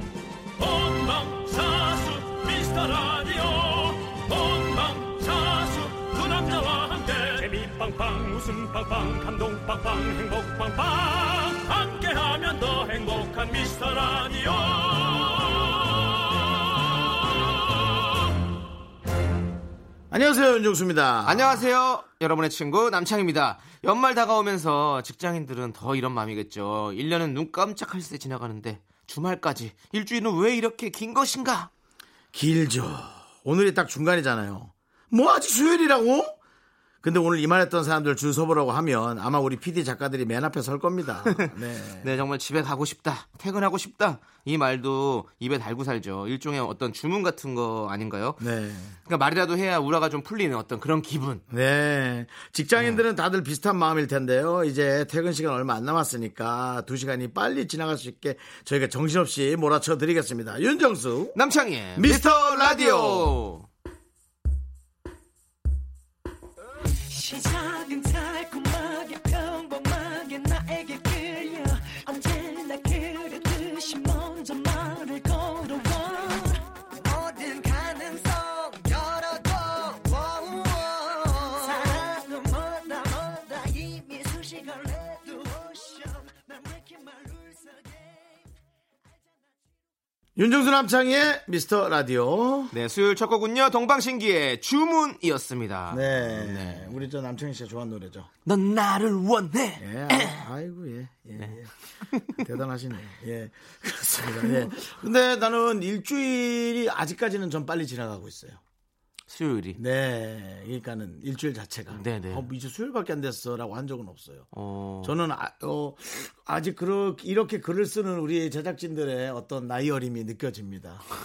본방사수 미스터 라디오 본방사수 그 남자와 함께 재미 빵빵 웃음 빵빵 감동 빵빵 행복 빵빵 함께하면 더 행복한 미스터 라디오 안녕하세요 윤정수입니다 아. 안녕하세요. 여러분의 친구 남창입니다. 연말 다가오면서 직장인들은 더 이런 마음이겠죠. 1년은 눈 깜짝할 새 지나가는데 주말까지 일주일은 왜 이렇게 긴 것인가? 길죠 오늘이 딱 중간이잖아요 뭐 아직 수요일이라고? 근데 오늘 이만했던 사람들 줄 서보라고 하면 아마 우리 PD 작가들이 맨 앞에 설 겁니다 네. 네, 정말 집에 가고 싶다. 퇴근하고 싶다. 이 말도 입에 달고 살죠. 일종의 어떤 주문 같은 거 아닌가요? 네. 그러니까 말이라도 해야 우라가 좀 풀리는 어떤 그런 기분. 네. 직장인들은 다들 비슷한 마음일 텐데요. 이제 퇴근 시간 얼마 안 남았으니까 두 시간이 빨리 지나갈 수 있게 저희가 정신없이 몰아쳐 드리겠습니다. 윤정수. 남창희의 네. 미스터 라디오. 미스터 시작은 달콤하게 평범하게 나에게 끌려 언제나 그랬듯이 먼저 말을 걸어와 모든 가능성 열어둬 사랑은 뭐다 뭐다 이미 수식을 해도 오션 난 왜이렇게 말울싸게 윤정수 남창희의 미스터 라디오. 네, 수요일 첫 곡은요. 동방신기의 주문이었습니다. 네. 우리 저 남창희 씨가 좋아하는 노래죠. 넌 나를 원해. 예. 아, 아이고, 예. 예, 네. 예. 대단하시네요. 예. 그렇습니다. 예. 근데 나는 일주일이 아직까지는 좀 빨리 지나가고 있어요. 수요일이. 네. 그러니까는 일주일 자체가. 네네. 어, 이제 수요일밖에 안 됐어라고 한 적은 없어요. 어. 저는 아, 직 그렇게 이렇게 글을 쓰는 우리 제작진들의 어떤 나이 어림이 느껴집니다.